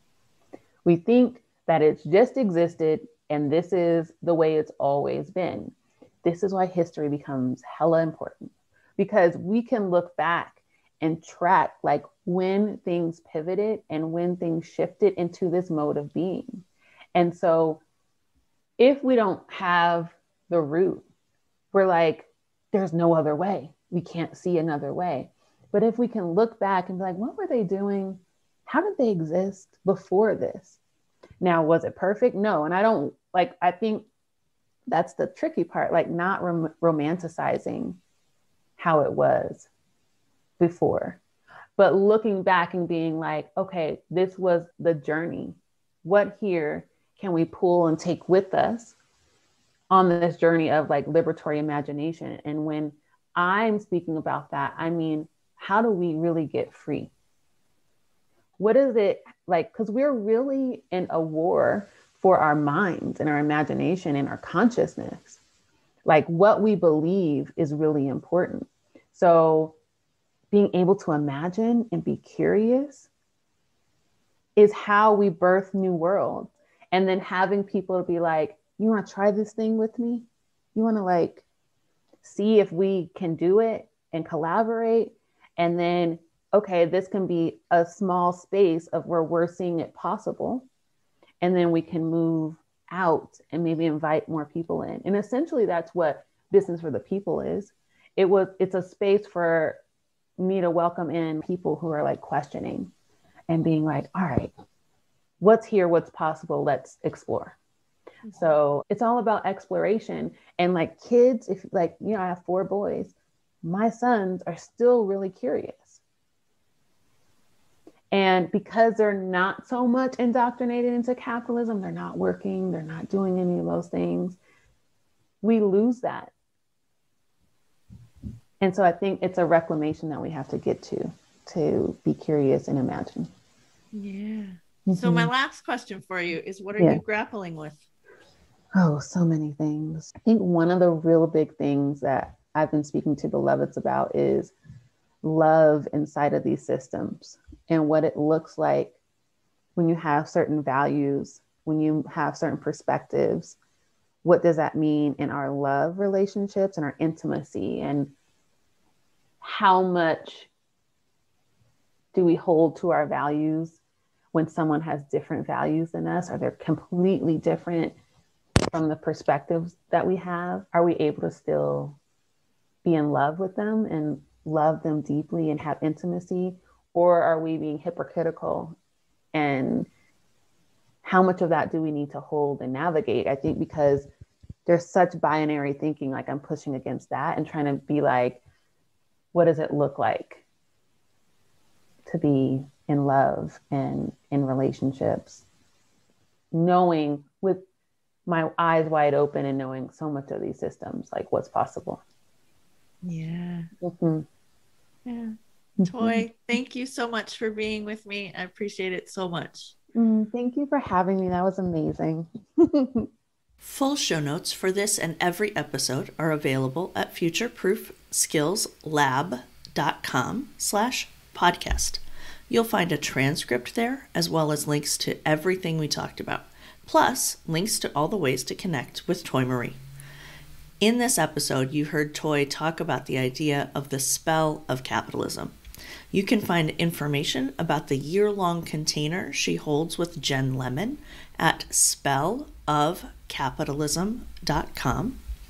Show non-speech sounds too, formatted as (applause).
We think that it's just existed and this is the way it's always been. This is why history becomes hella important because we can look back and track like when things pivoted and when things shifted into this mode of being. And so if we don't have the root, we're like, there's no other way. We can't see another way. But if we can look back and be like, what were they doing how did they exist before this? Now, was it perfect? No. And I don't like, I think that's the tricky part, like not rom- romanticizing how it was before, but looking back and being like, okay, this was the journey. What here can we pull and take with us on this journey of like liberatory imagination? And when I'm speaking about that, I mean, how do we really get free? What is it like because we're really in a war for our minds and our imagination and our consciousness. Like what we believe is really important. So being able to imagine and be curious is how we birth new worlds. And then having people to be like you want to try this thing with me? You want to like see if we can do it and collaborate? And then okay, this can be a small space of where we're seeing it possible. And then we can move out and maybe invite more people in. And essentially that's what business for the people is. It was it's a space for me to welcome in people who are like questioning and being like, all right, what's here, what's possible, let's explore. Mm-hmm. So it's all about exploration. And like kids, if like, you know, I have four boys, my sons are still really curious and because they're not so much indoctrinated into capitalism, they're not working, they're not doing any of those things, we lose that. And so I think it's a reclamation that we have to get to, to be curious and imagine. Yeah. Mm-hmm. So, my last question for you is what are yeah. you grappling with? Oh, so many things. I think one of the real big things that I've been speaking to beloveds about is love inside of these systems and what it looks like when you have certain values, when you have certain perspectives. What does that mean in our love relationships and our intimacy? And how much do we hold to our values when someone has different values than us? Are they completely different from the perspectives that we have? Are we able to still be in love with them and love them deeply and have intimacy? Or are we being hypocritical? And how much of that do we need to hold and navigate? I think because there's such binary thinking, like I'm pushing against that and trying to be like, what does it look like to be in love and in relationships? Knowing with my eyes wide open and knowing so much of these systems, like what's possible. Yeah. Mm-hmm. Yeah. Mm-hmm. Toi, thank you so much for being with me. I appreciate it so much. Mm, thank you for having me. That was amazing. (laughs) Full show notes for this and every episode are available at futureproofskillslab.com slash podcast. You'll find a transcript there, as well as links to everything we talked about, plus links to all the ways to connect with Toi Marie. In this episode, you heard Toi talk about the idea of the spell of capitalism. You can find information about the year long container she holds with Jen Lemen at spellofcapitalism.com.